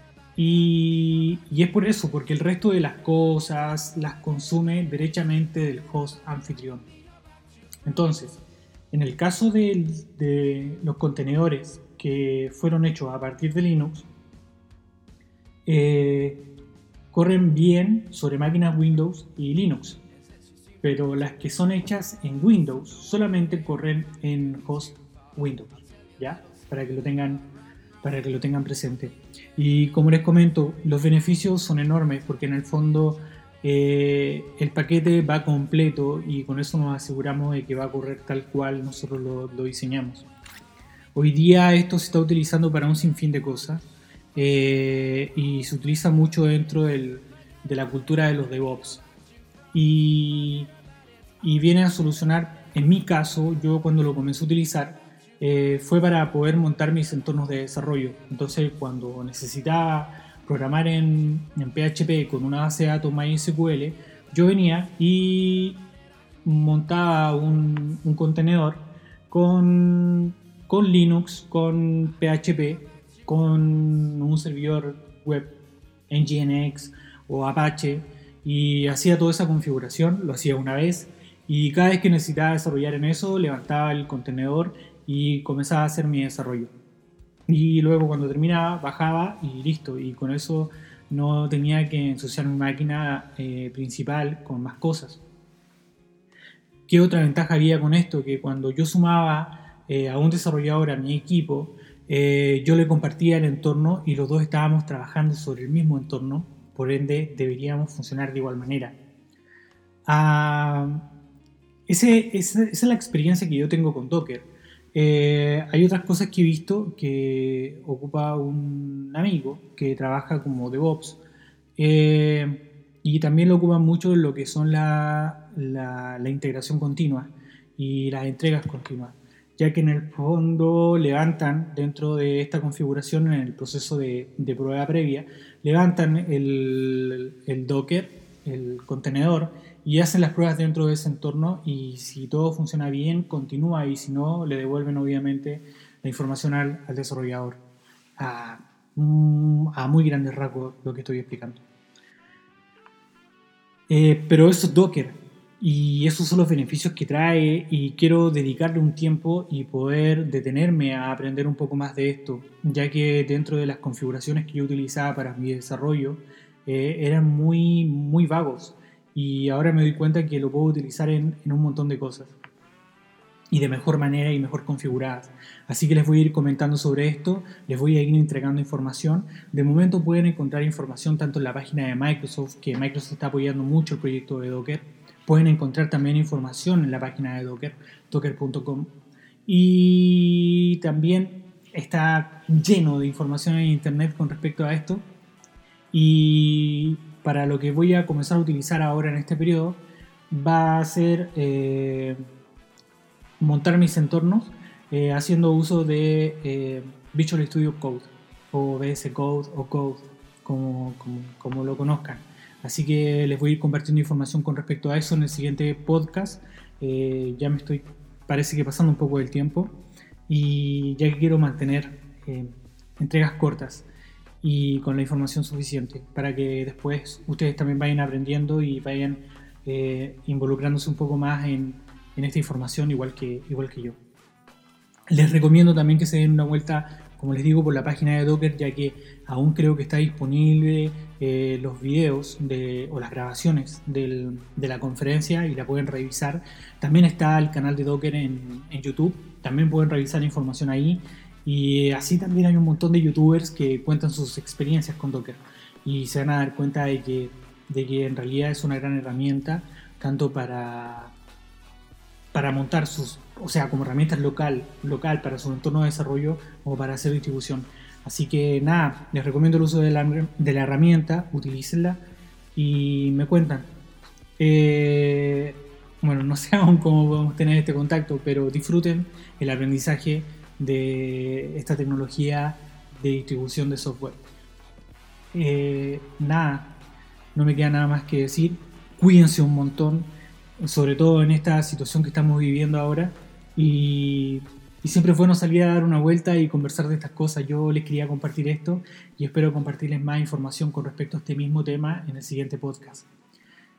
Y, es por eso, porque el resto de las cosas las consume derechamente del host anfitrión. Entonces, en el caso de, de los contenedores que fueron hechos a partir de Linux, eh, corren bien sobre máquinas Windows y Linux, pero las que son hechas en Windows solamente corren en host Windows, ¿ya? Para que lo tengan, para que lo tengan presente. Y como les comento, los beneficios son enormes porque en el fondo eh, el paquete va completo y con eso nos aseguramos de que va a correr tal cual nosotros lo, lo diseñamos. Hoy día esto se está utilizando para un sinfín de cosas eh, y se utiliza mucho dentro del, de la cultura de los DevOps. Y, y, viene a solucionar, en mi caso, yo cuando lo comencé a utilizar, eh, fue para poder montar mis entornos de desarrollo. Entonces, cuando necesitaba programar en, PHP con una base de datos MySQL, yo venía y montaba un, un contenedor con, con Linux, con PHP con un servidor web Nginx o Apache y hacía toda esa configuración, lo hacía una vez y cada vez que necesitaba desarrollar en eso levantaba el contenedor y comenzaba a hacer mi desarrollo. Y luego cuando terminaba bajaba y listo y con eso no tenía que ensuciar mi máquina eh, principal con más cosas. ¿Qué otra ventaja había con esto? Que cuando yo sumaba eh, a un desarrollador a mi equipo, eh, yo le compartía el entorno y los dos estábamos trabajando sobre el mismo entorno, por ende deberíamos funcionar de igual manera. Ah, ese, esa es la experiencia que yo tengo con Docker. Eh, hay otras cosas que he visto que ocupa un amigo que trabaja como DevOps eh, y también lo ocupan mucho lo que son la, la, la integración continua y las entregas continuas ya que en el fondo levantan dentro de esta configuración en el proceso de, prueba previa, levantan el, Docker, el contenedor, y hacen las pruebas dentro de ese entorno y si todo funciona bien, continúa y si no, le devuelven obviamente la información al, desarrollador. A, mm, a, muy grandes rasgos lo que estoy explicando. Eh, pero eso es Docker, y esos son los beneficios que trae y quiero dedicarle un tiempo y poder detenerme a aprender un poco más de esto, ya que dentro de las configuraciones que yo utilizaba para mi desarrollo eh, eran muy, muy vagos y ahora me doy cuenta que lo puedo utilizar en, en un montón de cosas y de mejor manera y mejor configuradas. Así que les voy a ir comentando sobre esto, les voy a ir entregando información. De momento pueden encontrar información tanto en la página de Microsoft, que Microsoft está apoyando mucho el proyecto de Docker, Pueden encontrar también información en la página de Docker, docker.com. Y también está lleno de información en Internet con respecto a esto. Y para lo que voy a comenzar a utilizar ahora en este periodo, va a ser eh, montar mis entornos eh, haciendo uso de eh, Visual Studio Code o VS Code o Code, como, como lo conozcan. Así que les voy a ir compartiendo información con respecto a eso en el siguiente podcast. Ya me estoy, parece que pasando un poco del tiempo y ya que quiero mantener entregas cortas y con la información suficiente para que después ustedes también vayan aprendiendo y vayan eh, involucrándose un poco más en, en, esta información igual que, igual que yo. Les recomiendo también que se den una vuelta como les digo, por la página de Docker, ya que aún creo que está disponible eh, los videos de, o las grabaciones del, de la conferencia y la pueden revisar. También está el canal de Docker en, en, YouTube, también pueden revisar información ahí. Y así también hay un montón de youtubers que cuentan sus experiencias con Docker y se van a dar cuenta de que, de que en realidad es una gran herramienta, tanto para, para montar sus, o sea, como herramienta local, local para su entorno de desarrollo o para hacer distribución. Así que nada, les recomiendo el uso de la, de la herramienta, utilícenla y me cuentan. Eh, bueno, no sé aún cómo podemos tener este contacto, pero disfruten el aprendizaje de esta tecnología de distribución de software. Eh, nada, no me queda nada más que decir. Cuídense un montón, sobre todo en esta situación que estamos viviendo ahora. Y, y siempre es bueno salir a dar una vuelta y conversar de estas cosas. Yo les quería compartir esto y espero compartirles más información con respecto a este mismo tema en el siguiente podcast.